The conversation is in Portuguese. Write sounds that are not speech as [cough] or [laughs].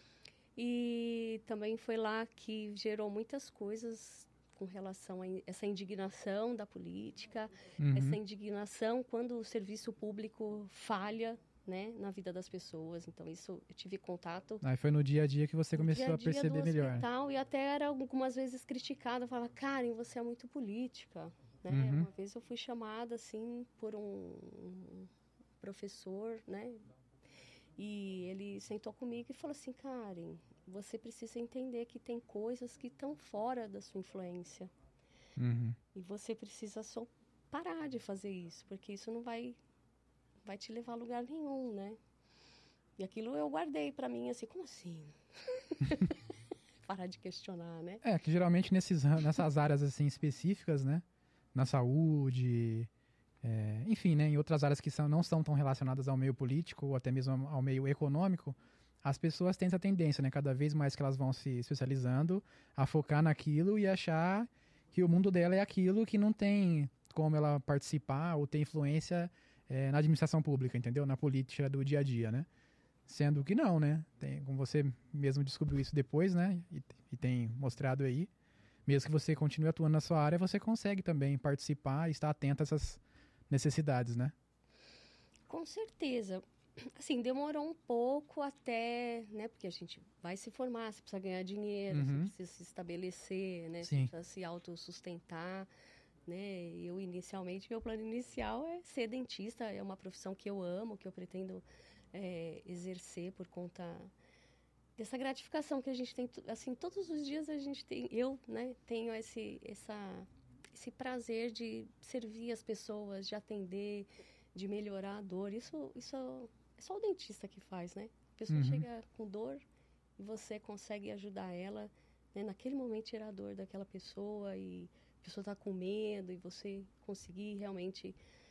E também foi lá que gerou muitas coisas com relação a essa indignação da política, Uhum. essa indignação quando o serviço público falha né, na vida das pessoas. Então, isso eu tive contato. Aí foi no dia a dia que você começou dia a dia perceber do melhor. hospital, e até era algumas vezes criticada. Falava, Karen, você é muito política. Né? Uhum. Uma vez eu fui chamada, assim, por um, um professor, né? E ele sentou comigo e falou assim, Karen, você precisa entender que tem coisas que estão fora da sua influência. Uhum. E você precisa só parar de fazer isso, porque isso não vai vai te levar a lugar nenhum, né? E aquilo eu guardei pra mim assim, como assim? [laughs] parar de questionar, né? É, que geralmente nesses, nessas áreas assim específicas, né? Na saúde, é, enfim, né? Em outras áreas que são, não são tão relacionadas ao meio político ou até mesmo ao meio econômico, as pessoas têm essa tendência, né? Cada vez mais que elas vão se especializando, a focar naquilo e achar que o mundo dela é aquilo que não tem como ela participar ou ter influência é, na administração pública, entendeu? Na política do dia a dia, né? Sendo que não, né? Tem, como você mesmo descobriu isso depois, né? E, e tem mostrado aí. Mesmo que você continue atuando na sua área, você consegue também participar e estar atento a essas necessidades, né? Com certeza. Assim, demorou um pouco até, né? Porque a gente vai se formar, você precisa ganhar dinheiro, Uhum. você precisa se estabelecer, né? Você Sim. precisa se autossustentar, né? Eu, inicialmente, meu plano inicial é ser dentista. É uma profissão que eu amo, que eu pretendo é, exercer por conta dessa gratificação que a gente tem. Assim, todos os dias a gente tem... Eu, né? Tenho esse, essa, esse prazer de servir as pessoas, de atender de melhorar a dor. Isso, isso é só o dentista que faz, né? A pessoa Uhum. chega com dor e você consegue ajudar ela, né? naquele momento tirar a dor daquela pessoa e pessoa está com medo e você conseguir realmente